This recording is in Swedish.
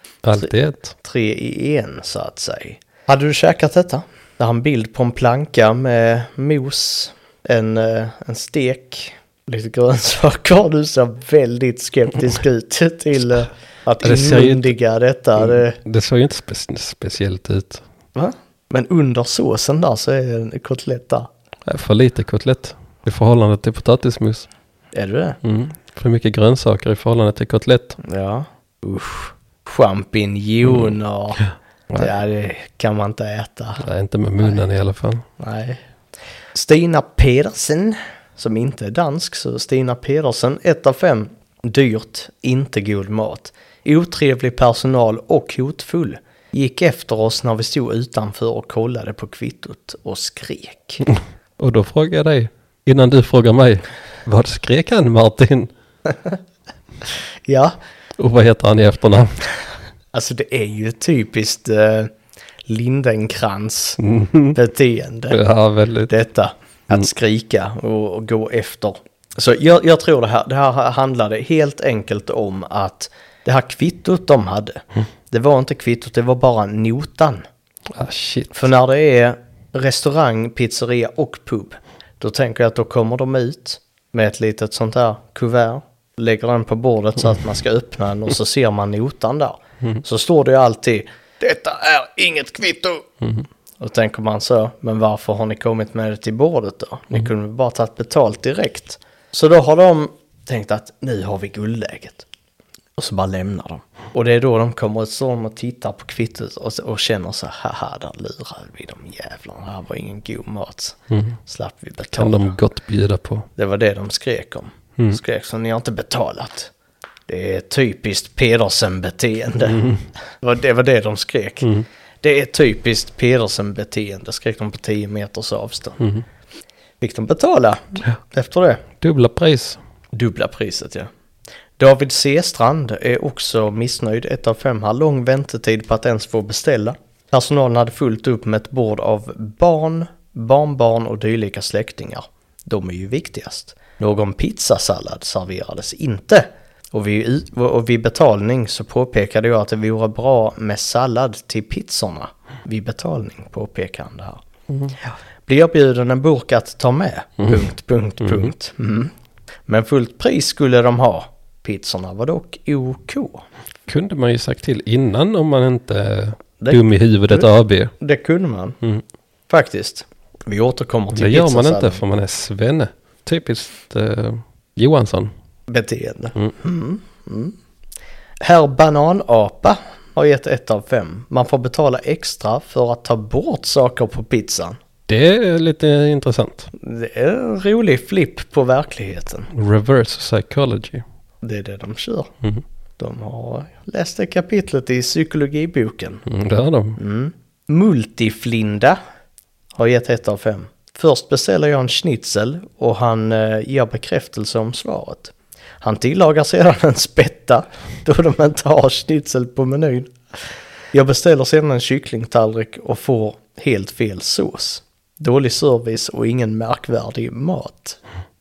Allt i ett. Tre i en så att säga. Hade du käkat detta? Jag har en bild på en planka med mos, en, eh, en stek, lite grönsaker. Du ser väldigt skeptisk ut till eh, att Det ser ju inte- inmundiga detta. Det, Mm. Det såg ju inte spe- speciellt ut. va? Men under såsen där så är en kotlett där. Det är För lite kotlett i förhållande till potatismos. Är det det? Mm. För mycket grönsaker i förhållande till kotlett. Ja. Usch. Champinjoner. Det, här, det kan man inte äta. Nej, inte med munnen i alla fall. Nej. Stina Pedersen, som inte är dansk, så Stina Pedersen, 1 av 5. Dyrt, inte god mat. Otrevlig personal och hotfull. Gick efter oss när vi stod utanför och kollade på kvittot och skrek. Och då frågar jag dig, innan du frågar mig, vad skrek han Martin? Ja, Och vad heter han i efternamn? alltså det är ju typiskt eh, Lindenkrans beteende. Ja, väldigt. detta. Att skrika och, och gå efter. Så jag, jag tror det här, det här handlade helt enkelt om att det här kvittot de hade, det var inte kvittot, det var bara notan. Ah, shit. För när det är restaurang, pizzeria och pub, då tänker jag att då kommer de ut med ett litet sånt här kuvert, lägger den på bordet så att man ska öppna den och så ser man notan där. Så står det ju alltid, detta är inget kvitto. Och då tänker man så, men varför har ni kommit med det till bordet då? Ni kunde väl bara tagit betalt direkt. Så då har de tänkt att nu har vi guldläget. Och så bara lämnar de. Och det är då de kommer ut, står de och tittar på kvittot och, och känner så här, haha, där lurade vi de jävlarna, det här var ingen god mat. Slapp vi Kan betala. de gott bjuda på. Det var det de skrek om. Skrek så ni har inte betalat. Det är typiskt Pedersen-beteende. Det, var, det var det de skrek. Det är typiskt Pedersen-beteende, skrek de på 10 meters avstånd. Fick de betala efter det? Dubbla pris. Dubbla priset ja. David C. Strand är också missnöjd. Ett av fem har lång väntetid på att ens få beställa. Personalen hade fullt upp med ett bord av barn, barnbarn och dylika släktingar. De är ju viktigast. Någon pizzasallad serverades inte. Och vid, och vid betalning så påpekade jag att det vore bra med sallad till pizzorna. Vid betalning påpekade han det här. Ja. Blir jag bjuden en burk att ta med? Punkt, punkt, punkt. Mm. Men fullt pris skulle de ha. Pizzorna var dock OK. Kunde man ju sagt till innan om man inte är Det- dum i huvudet AB. Det kunde man. Faktiskt. Vi återkommer till Mm. Det gör man inte pizzasalladen. för man är svenne. Typiskt eh, Johansson. beteende. Mm. Mm. Herr Bananapa har gett ett av fem. Man får betala extra för att ta bort saker på pizzan. Det är lite intressant. Det är en rolig flipp på verkligheten. Reverse psychology. Det är det de kör. Mm. De har läst det kapitlet i psykologiboken. Mm, det är de. Mm. Multiflinda har gett ett av fem. Först beställer jag en schnitzel och han eh, ger bekräftelse om svaret. Han tillagar sedan en spätta då de inte har schnitzel på menyn. Jag beställer sedan en kycklingtallrik och får helt fel sås. Dålig service och ingen märkvärdig mat.